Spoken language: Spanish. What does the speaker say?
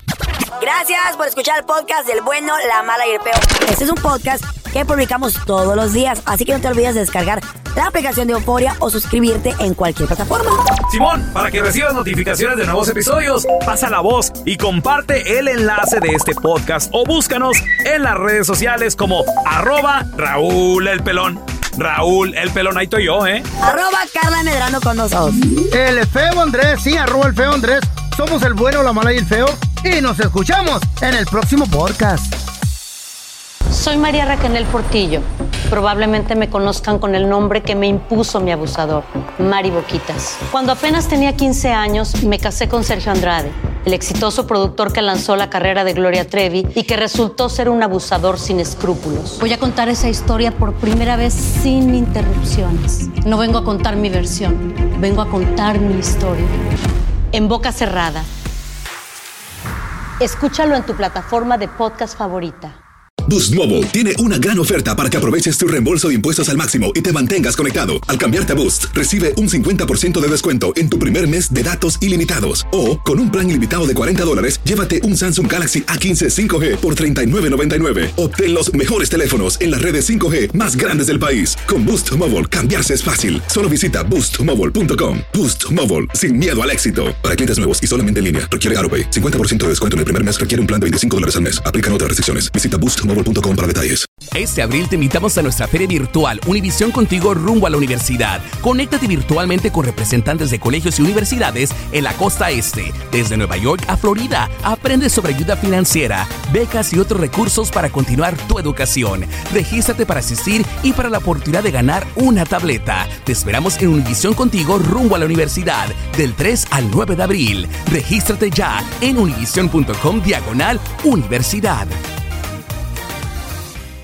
Gracias por escuchar el podcast del bueno, la mala y el peor. Este es un podcast que publicamos todos los días, así que no te olvides de descargar la aplicación de Euforia o suscribirte en cualquier plataforma. Simón, para que recibas notificaciones de nuevos episodios, pasa la voz y comparte el enlace de este podcast o búscanos en las redes sociales como arroba Raúl el Pelón. Raúl el Pelón, ahí estoy yo, ¿eh? Arroba Carla Medrano con nosotros. El feo Andrés, sí, arroba el feo Andrés. Somos el bueno, la mala y el feo. Y nos escuchamos en el próximo podcast. Soy María Raquel Portillo. Probablemente me conozcan con el nombre que me impuso mi abusador, Mari Boquitas. Cuando apenas tenía 15 años, me casé con Sergio Andrade, el exitoso productor que lanzó la carrera de Gloria Trevi y que resultó ser un abusador sin escrúpulos. Voy a contar esa historia por primera vez sin interrupciones. No vengo a contar mi versión, vengo a contar mi historia. En boca cerrada. Escúchalo en tu plataforma de podcast favorita. Boost Mobile tiene una gran oferta para que aproveches tu reembolso de impuestos al máximo y te mantengas conectado. Al cambiarte a Boost, recibe un 50% de descuento en tu primer mes de datos ilimitados. O, con un plan ilimitado de 40 dólares, llévate un Samsung Galaxy A15 5G por 39.99. Obtén los mejores teléfonos en las redes 5G más grandes del país. Con Boost Mobile, cambiarse es fácil. Solo visita boostmobile.com. Boost Mobile, sin miedo al éxito. Para clientes nuevos y solamente en línea, requiere AroPay. 50% de descuento en el primer mes requiere un plan de 25 dólares al mes. Aplican otras restricciones. Visita boostmobile.com para detalles. Este abril te invitamos a nuestra feria virtual Univisión Contigo rumbo a la universidad. Conéctate virtualmente con representantes de colegios y universidades en la costa este, desde Nueva York a Florida. Aprende sobre ayuda financiera, becas y otros recursos para continuar tu educación. Regístrate para asistir y para la oportunidad de ganar una tableta. Te esperamos en Univisión Contigo rumbo a la universidad del 3 al 9 de abril. Regístrate ya en univision.com diagonal universidad.